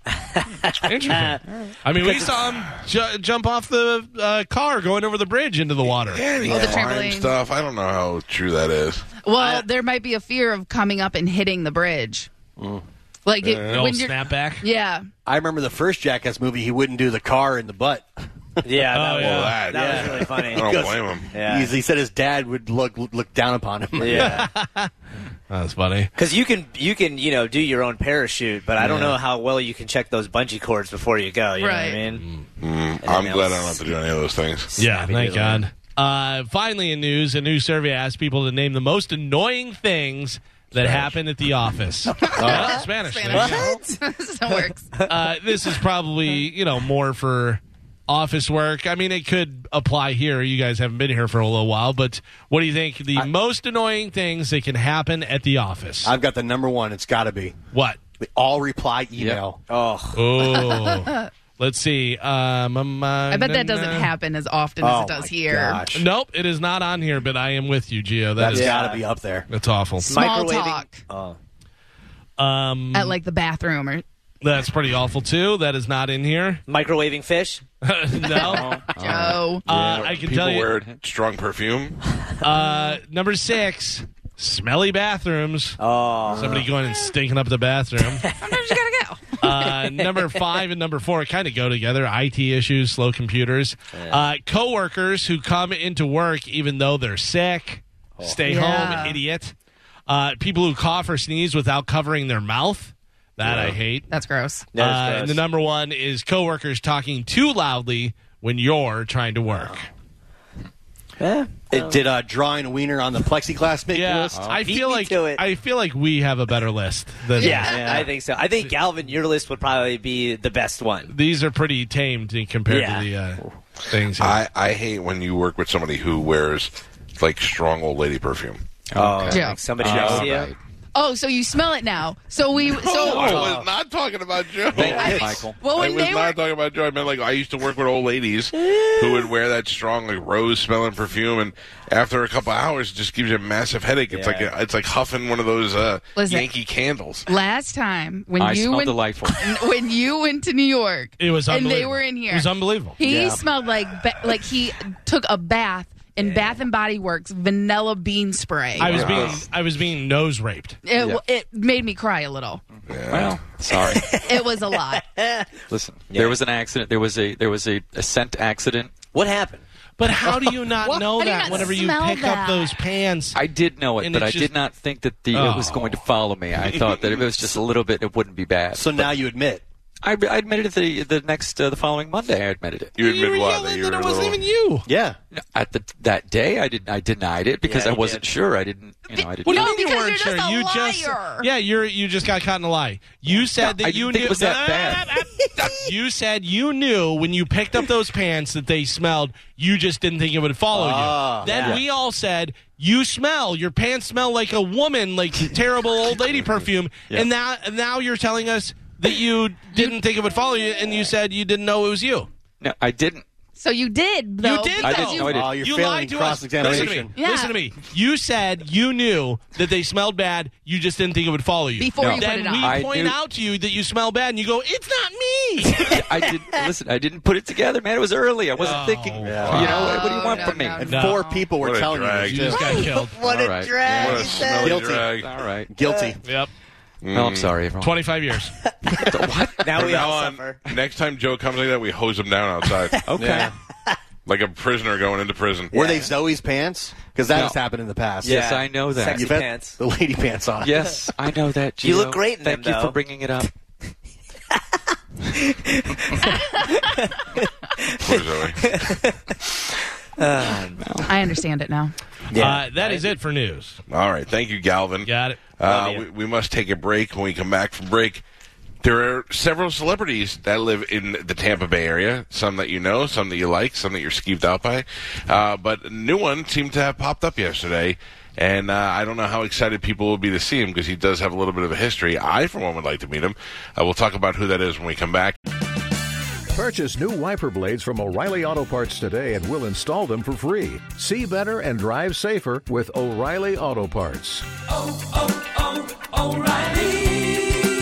Interesting. I mean, we saw him um, ju- jump off the uh, car going over the bridge into the water. Yeah, and he Oh, the climbed trampoline. stuff. I don't know how true that is. Well, there might be a fear of coming up and hitting the bridge. Like it, The when old you're, Oh, snapback. yeah, I remember the first Jackass movie, he wouldn't do the car in the butt. Yeah, that, Oh, was, yeah. Well, that, that was I really don't funny. Because- blame him. Yeah. He's- He said his dad would look look down upon him. Yeah. That's funny. Because you can you can you know do your own parachute, but I don't know how well you can check those bungee cords before you go. You Right. know what I mean? Mm, I'm glad I don't have to do any of those things. Yeah, thank doodle. God. Uh, finally, in news, a new survey asked people to name the most annoying things that happen at the office. Oh. Uh, Spanish. there you go. this works. Uh, this is probably you know more for office work. I mean, it could apply here. You guys haven't been here for a little while, but what do you think the most annoying things that can happen at the office? I've got the number one. It's got to be what? the all reply email. Oh, Oh, let's see. Um, um, I bet that doesn't happen as often as Oh, it does my here. gosh. Nope, it is not on here, but I am with you, Gio. That That's is got to be up there. that's awful. Small Microwaving- talk Oh. Um, at like the bathroom or That's pretty awful too. That is not in here. microwaving fish. no, Joe. uh, I can People tell you. wear strong perfume. Uh, number six, smelly bathrooms. Oh, Somebody going and stinking up the bathroom. Sometimes you gotta go. Uh, number five and number four kind of go together. IT issues, slow computers, uh, coworkers who come into work even though they're sick. Oh. Stay Yeah. home, idiot. Uh, people who cough or sneeze without covering their mouth. That I hate. That's gross. That is Uh, gross. and the number one is coworkers talking too loudly when you're trying to work. Eh. It did uh, drawing a wiener on the plexiglass Uh, make the Yeah, list. I Beat feel me like to it. I feel like we have a better list than Yeah, I think so. I think Galvin, your list would probably be the best one. these. Are pretty tamed in- compared Yeah. to the uh, things. here. I, I hate when you work with somebody who wears like strong old lady perfume. Oh, Yeah. like somebody else yeah. Oh, so you smell it now. So we. So I was not talking about Joe. I- Michael. Well, I when was they not were talking about Joe. I meant like I used to work with old ladies who would wear that strong like rose smelling perfume, and after a couple hours, it just gives you a massive headache. It's like Yeah. a, it's like huffing one of those uh, Listen. Yankee candles. last time when I you smell went delightful. when you went to New York, it was and unbelievable. they were in here. It was unbelievable. He smelled like ba- like he took a bath in Bath and Body Works vanilla bean spray. I was being I was being nose raped. it, it made me cry a little. Well, sorry. It was a lot. Listen, there was an accident. There was a there was a, a scent accident. What happened? But how do you not know How do you that not whenever you smell pick that? up those pans? I did know it, And but it's I just- did not think that the it was Oh. going to follow me. I thought that if it was just a little bit, it wouldn't be bad. So now you admit. I, I admitted it the the next uh, the following Monday. I admitted it You you were admit what? yelling you that were a it wasn't little- even you. Yeah. at the that day. I did I denied it because Yeah, I you wasn't did. sure. I didn't. You know, I didn't. What do you No, mean you because weren't you're sure? just a you just liar. yeah, you're you just got caught in a lie. You said No, that I you didn't knew think it was that bad. you said you knew when you picked up those pants that they smelled. You just didn't think it would follow Ah, you. Then we all said you smell. Your pants smell like a woman, like terrible old lady perfume. And now and now you're telling us that you didn't think it would follow you, and you said you didn't know it was you. No, I didn't. So you did though. You did, because though. you- No, I didn't. Oh, you're you failing lied to us. cross Listen to me. examination. Yeah. Listen to me. You said you knew that they smelled bad. You just didn't think it would follow you. Before No. you put then it on. we I point knew- out to you that you smell bad, and you go, "It's not me." I did. Listen, I didn't put it together, man. It was early. I wasn't Oh, thinking. yeah. You know, what do you want No, from me? no, And No. four people were What a telling you drag. this, you too. just got killed. What All right. What a smelly Guilty. drag. All right. Guilty. Yep. Well, I'm sorry, everyone. Twenty-five years. Now From we now all on, suffer. next time Joe comes like that, we hose him down outside, Okay. Yeah. like a prisoner going into prison. Were they Zoe's pants? Because that No. has happened in the past. Yes, I know that. Sexy You've had pants. the lady pants on. Yes, I know that. You Gio. look great in Thank them, you though. for bringing it up. Poor Zoe. I understand it now. uh, that is it for news. All right, thank you, Galvin. Got it. Uh, we, we must take a break. When we come back from break, there are several celebrities that live in the Tampa Bay area. Some that you know, some that you like, some that you're skeeved out by. Uh, but a new one seemed to have popped up yesterday, and uh, I don't know how excited people will be to see him because he does have a little bit of a history. I, for one, would like to meet him. Uh, we'll talk about who that is when we come back. Purchase new wiper blades from O'Reilly Auto Parts today and we'll install them for free. See better and drive safer with O'Reilly Auto Parts. oh, oh, O'Reilly.